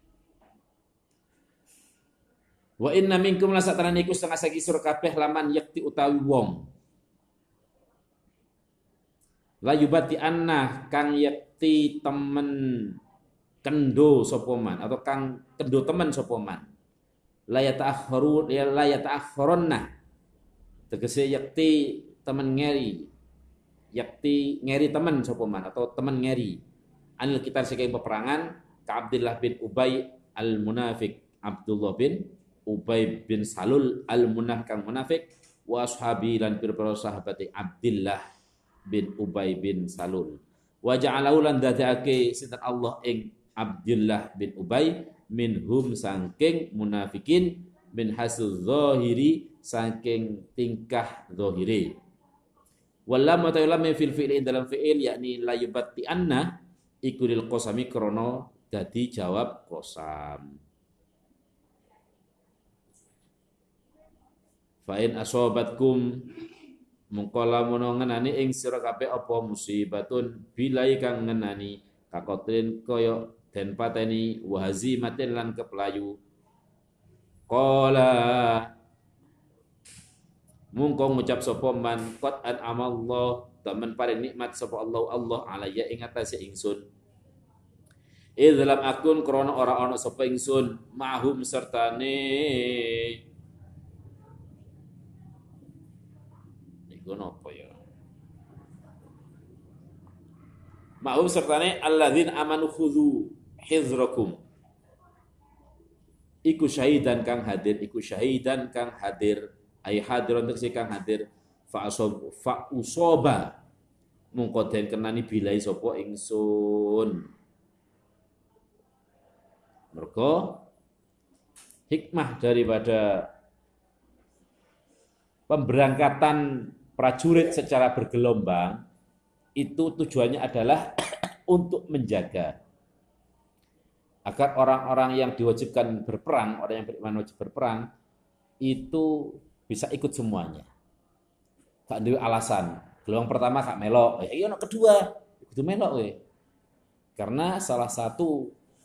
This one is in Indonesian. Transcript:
Wa inna minkum la satana niku setengah sagi sur kabeh laman yakti utawi wong. La yubati anna kang yakti temen kendo sapa man atau kang kendo temen sapa man. La yata'akhkharu ya la yata'akhkharunna. Tegese yakti temen ngeri. Yakti ngeri temen sapa man atau temen ngeri. Anil kita saking peperangan ka Abdullah bin Ubay al Munafik Abdullah bin Ubay bin Salul al munaf kang munafik wa ashabi lan pira sahabate Abdullah bin Ubay bin Salul wa ja'alahu lan dadake sinten Allah ing Abdullah bin Ubay minhum sangking munafikin min hasil zahiri saking tingkah zahiri Wallam wa ta'ala min fil fi'li dalam fi'il yakni la yubatti anna ikulil qasami krono dadi jawab qasam Fa'in asobatkum mengkola mono ngenani ing sira kabeh apa musibatun bilai kang ngenani kakotrin koyo den pateni wahazi matin lan kepelayu. Qala mungkong ngucap sapa man qad an amallah temen paring nikmat sapa Allah Allah alaya ing atase ingsun. Idlam akun krana ora ana sapa ingsun mahum sertane. Iku napa ya? Ma'hum sertane alladzin amanu khudhu hizrakum. Iku syahidan kang hadir, iku syahidan kang hadir, ay untuk si kang hadir fa asob fa usoba mungko den kenani bilai sapa ingsun. Mergo hikmah daripada pemberangkatan prajurit secara bergelombang itu tujuannya adalah untuk menjaga agar orang-orang yang diwajibkan berperang, orang yang beriman wajib berperang itu bisa ikut semuanya. Gak ada alasan. Gelombang pertama kak melok, ya iya kedua itu melok we. Karena salah satu